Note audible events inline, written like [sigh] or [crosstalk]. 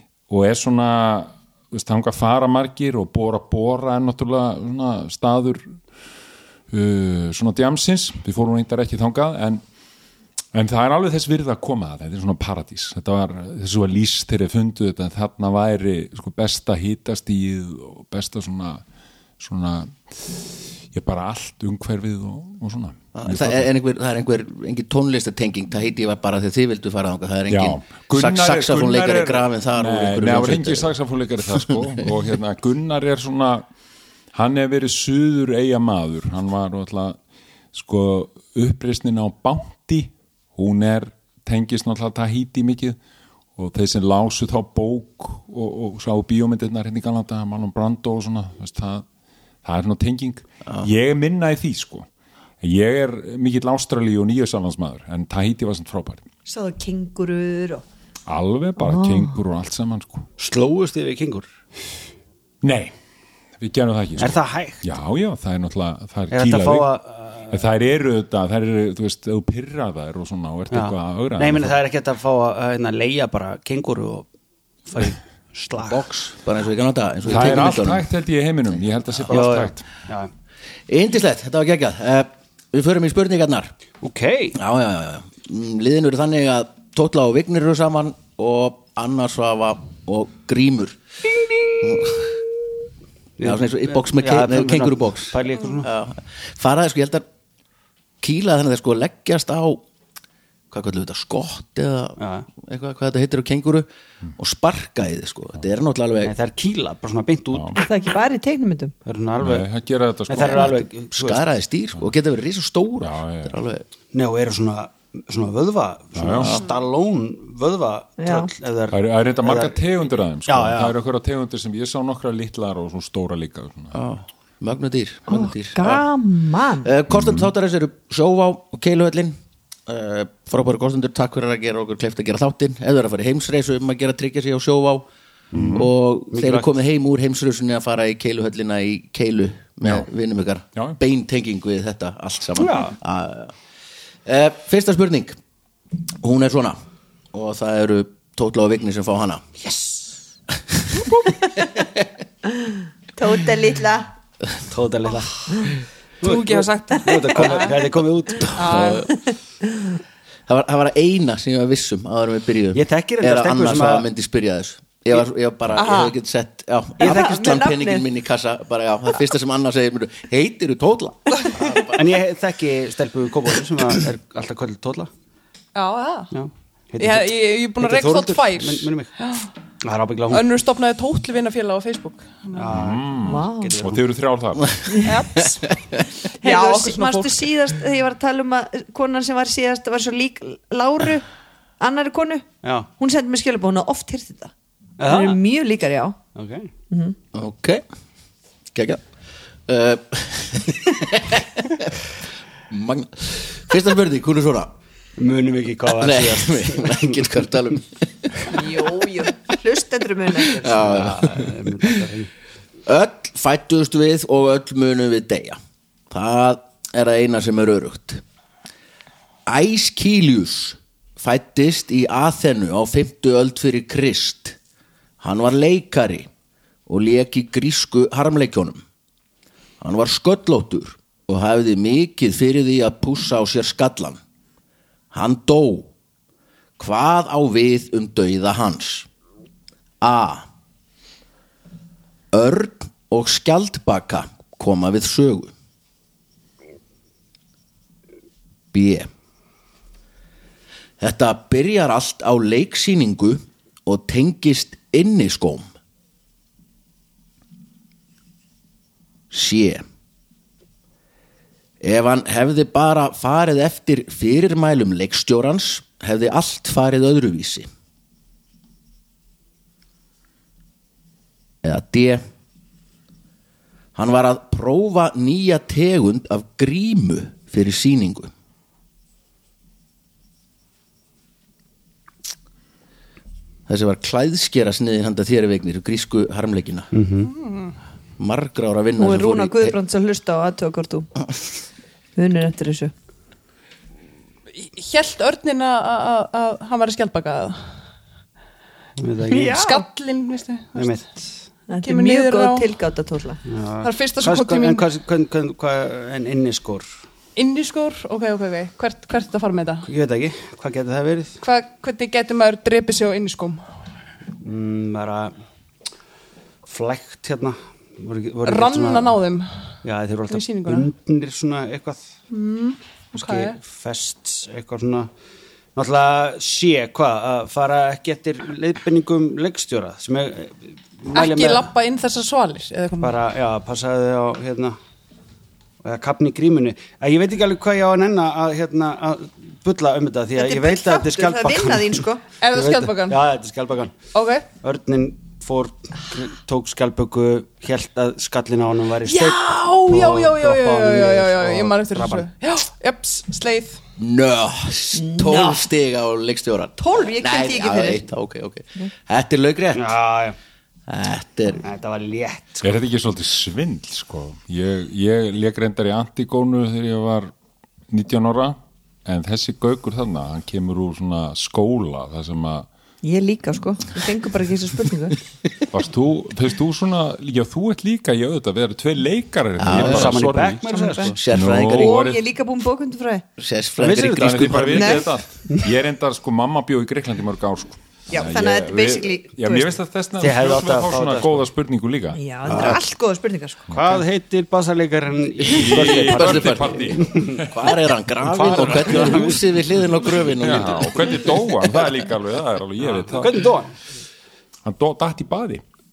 og er svona, þú veist, þangað fara margir og bóra bóra er náttúrulega svona staður uh, svona djamsins, við fórum reyndar ekki þangað en En það er alveg þess virða að koma að þetta er svona paradís þetta var, þessu var lýst þegar ég fundu þetta þarna væri sko, besta hitastíð og besta svona svona ég bara allt umhverfið og, og svona. Það er einhver, það er einhver, engin tónlistatenging það heiti var bara þegar þið vildu fara þangað það er engin er- saxafónleikari er- grafin þar Nei, það hljómsveit. engin saxafónleikari það sko. [laughs] Og hérna Gunnar er svona hann hefur verið suður eiga maður. Hann var alltaf sko uppreisnin á Bounty. Hún er tengist náttúrulega Tahiti mikið. Og þeir sem lásu þá bók og, og sá bíómyndirnar hérna í Galanda, Marlon Brando og svona það, það er svona tenging ég er minna í því sko ég er mikill Ástralíu og nýjösalansmaður en Tahiti var svona frábært sáðu kengurur og alveg bara kengur og allt saman sko Slóust þið við kingur? nei, við gerum það ekki sko. Er það hægt? já, já, það er náttúrulega það er, Er þetta að fá kýlaði. að En þær eru þetta, þær eru, þú veist, þú pyrra þær og svona og ert eitthvað að augra Nei, meni, það er ekki hægt að fá að hérna, leia bara kenguru og í [laughs] slag. Box, bara eins og eins og í Það er allt hægt held ég í heiminum, ég held að sé bara allt já. hægt. Já. Yndislegt, þetta var geggjað. Uh, Við förum í spurningarnar. Ok, Já, já, já, já. Mm, Liðin eru þannig að Tótla og Vignir eru saman og Anna Svafa og Grímur. [laughs] Já, svona eins og í box með, Já, með svona- kenguru box Pæli eitthvað svona. Já, faraði sko, ég held að kýla þannig að þeir sko leggjast á hvað kallum þetta, skott eða Já. eitthvað, hvað þetta heitir á kenguru og sparka í þið sko, þetta er náttúrulega Nei, alveg það er kýla, bara svona beint út er það ekki bara í teiknumyndum Það er svona Nei, alveg það gera þetta Nei, sko það er alveg skaraði stýr sko, og geta verið risa stóra Já, já. þetta er alveg Nei, og eru svona, svona vöðva svona stallón vöðva Já. það eru- er þetta marga tegundur að þeim sko. Já, já. Það eru okkur tegundir sem ég sá nokkra litlar og svona stóra líka svona. já, mögnu dýr, mögnu dýr. gaman Uh, Kostendur þáttarins eru Sjóvá og Keiluhöllin uh, frábæri kostendur, takk fyrir að gera okkur kleift að gera þáttinn, eða að fara í heimsreisu um að gera tryggja sig á Sjóvá og þeir eru komið heim úr heimsreisunni að fara í Keiluhöllina í Keilu með vinnum ykkar, beintenging við þetta allt saman. Uh, uh, Fyrsta spurning. Hún er svona. Og það eru Tótla og Vigni sem fá hana. [laughs] Tóta litla. Tóta lilla Þú ekki hafa sagt er komið- Það er komið út. Það var, það var eina sem ég var vissum áður en við byrjuðum. Ég þekki reyndar er að stelpu annars sem að að- myndi spyrja þess. Ég var, ég var bara, ég Aha. hef ekki sett já, Ég þekki allan með nafnið. peningin minn í kassa bara, já, það fyrsta sem annars segir mér, heitir þú Tótla [laughs] En ég þekki stelpu Kópóri sem að er alltaf kvöld tóla. Já, já. Já Ég, ég, ég er búin að reykja þótt tvær Minnum mig Það er ábyggla hún. Önnur stopnaði tótlvinafélag á Facebook. Vá. Og þið eru þrjár þar. Japs. [laughs] Já, fólk. síðast þegar ég var að tala um að konan sem var síðast var svo lík Láru annari konu, Já, hún sendi mér skjölubó hún hafði oft hýrt þetta. Aha. það eru mjög líkar, já. Ok. Ok, gekkja uh, [laughs] magna fyrsta spurning, hún er svona Munum ekki hvað var nei, síðast nei, ekki hvað er að tala um. Jú, jú, hlustendur mun ekkert já, öll fættust við og öll munum við deyja. Það er að eina sem er örugt Æskílius fættist í Aþenu á 50 öld fyrir Krist. Hann var leikari og lék í grísku harmleikjónum hann var sköllóttur og hafði mikið fyrir því að pússa á sér skallan hann dó. Hvað á við um dauða hans? A. Örn og skjaldbaka koma við sögu. B. Þetta byrjar allt á leiksýningu og tengist inniskóm. C Ef hann hefði bara farið eftir fyrirmælum leikstjórans hefði allt farið öðruvísi. Eða D. Hann var að prófa nýja tegund af grímu fyrir sýningu. Þessi var klæðskera sniðin handa þér vegnir grísku harmleikina. -hmm. Margra ára vinna Nú er Rúna Guðbrands að hlusta á aðtöða [laughs] hvort þú Unir eftir þessu? Hjælt örnin að- að að hann var í skjaldbaka það Einmitt. Þetta er mjög góð á- tilgáta tóla. Það er fyrsta sem kom til En mín. hvað, en inniskór Inniskór, ok, ok, ok. Hvert, hvert er að fara með þetta? Ég veit ekki, hvað getur það verið? Hva, hvernig getur maður drepið sig á inniskóm? Mm, bara flækt hérna voru, voru Rannan á þeim. Já, þeir eru Í alltaf bundnir svona eitthvað. Mm, ok. fest eitthvað svona. Náttúrulega sé hvað að fara ekki eftir er mæli Ekki lappa inn þessar svalir bara, já, passaði á hérna eða kapni í grímunni. Að ég veit ekki alveg hvað ég á að nenna að, hérna, að bulla um þetta því að Þetta ég veit að þetta er þáttur, það er skjaldbakan. vinna þín sko. Er veit skjaldbakan? Já, þetta er skjaldbakan. Ok, Örnin fór, tók skalböku held að skallin á hann var í stökk já, já, já, já, já, já, já ég maður eftir þessu. já, jöps, sleið. No, tólf stig á leikstjóra tólf, ég kemdi ekki fyrir eitt, ok, ok, þetta er laugrétt já, já. Þetta er, þetta var létt sko. er þetta ekki svolítið svindl sko? Ég, ég leik reyndar í Antigónu þegar ég var 19 ára en þessi gaugur þannig, hann kemur úr svona skóla þar sem að Ég líka sko, ég fengur bara ekki þessu spurningu. [laughs] Varst þú, þauðst þú svona já þú ert líka í auðvitað, við erum tvei leikar hérna. saman í back sko. og ég er líka búin bókundu fræ Sessfræðingar í grísku Ég er endar sko, mamma bjóð í Greiklandi mörg ár sko. Já, Þannig að þetta er basically, við- Já, mér veist. að þessna Þið hefðu átt að fá svona þetta, sko. góða spurningu líka Já, þetta er allt góða spurningar sko Hvað heitir bassarleikarinn í Í Birthday party. Hvar er hann grafin og hvernig var húsið við hliðin á gröfin og Já, og hvernig dó hann, það er líka alveg, það er alveg, ég veit það. Hvernig dó hann? Hann dó dætt í baði.